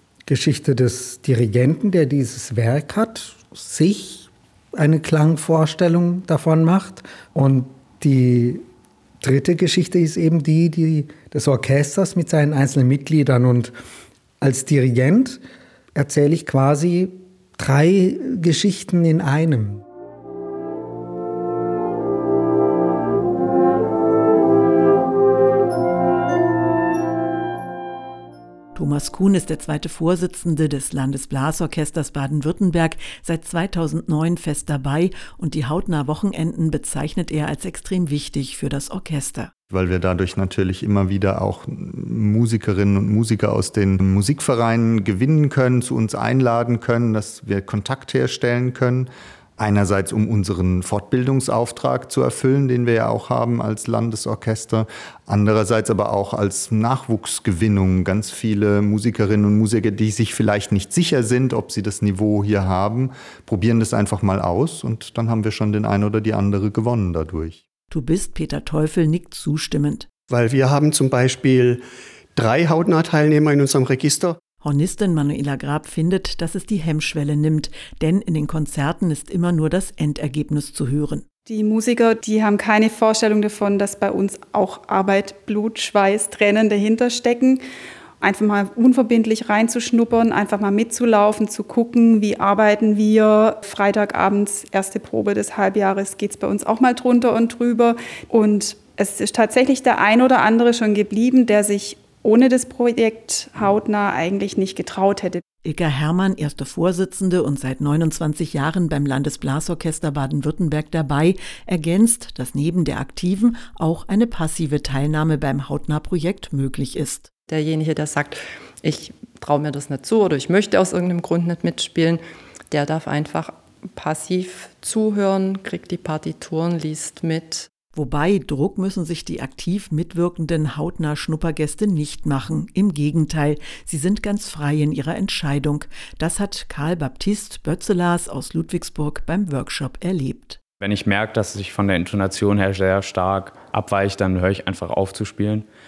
Geschichte des Dirigenten, der dieses Werk hat, sich eine Klangvorstellung davon macht. Und die dritte Geschichte ist eben die, die des Orchesters mit seinen einzelnen Mitgliedern. Und als Dirigent erzähle ich quasi drei Geschichten in einem. Thomas Kuhn ist der zweite Vorsitzende des Landesblasorchesters Baden-Württemberg, seit 2009 fest dabei und die hautnah Wochenenden bezeichnet er als extrem wichtig für das Orchester weil wir dadurch natürlich immer wieder auch Musikerinnen und Musiker aus den Musikvereinen gewinnen können, zu uns einladen können, dass wir Kontakt herstellen können. Einerseits, um unseren Fortbildungsauftrag zu erfüllen, den wir ja auch haben als Landesorchester. Andererseits aber auch als Nachwuchsgewinnung. Ganz viele Musikerinnen und Musiker, die sich vielleicht nicht sicher sind, ob sie das Niveau hier haben, probieren das einfach mal aus und dann haben wir schon den einen oder die andere gewonnen dadurch. Du bist, Peter Teufel, nickt zustimmend. Weil wir haben zum Beispiel drei Hautnah-Teilnehmer in unserem Register. Hornistin Manuela Grab findet, dass es die Hemmschwelle nimmt, denn in den Konzerten ist immer nur das Endergebnis zu hören. Die Musiker, die haben keine Vorstellung davon, dass bei uns auch Arbeit, Blut, Schweiß, Tränen dahinter stecken. Einfach mal unverbindlich reinzuschnuppern, einfach mal mitzulaufen, zu gucken, wie arbeiten wir. Freitagabends, erste Probe des Halbjahres, geht es bei uns auch mal drunter und drüber. Und es ist tatsächlich der ein oder andere schon geblieben, der sich ohne das Projekt hautnah eigentlich nicht getraut hätte. Ilka Herrmann, erste Vorsitzende und seit 29 Jahren beim Landesblasorchester Baden-Württemberg dabei, ergänzt, dass neben der aktiven auch eine passive Teilnahme beim Hautnah-Projekt möglich ist. Derjenige, der sagt, ich traue mir das nicht zu oder ich möchte aus irgendeinem Grund nicht mitspielen, der darf einfach passiv zuhören, kriegt die Partituren, liest mit Wobei Druck müssen sich die aktiv mitwirkenden hautnah Schnuppergäste nicht machen. Im Gegenteil, sie sind ganz frei in ihrer Entscheidung. Das hat Karl Baptist Bötzelars aus Ludwigsburg beim Workshop erlebt. Wenn ich merke, dass ich von der Intonation her sehr stark abweiche, dann höre ich einfach auf zu spielen,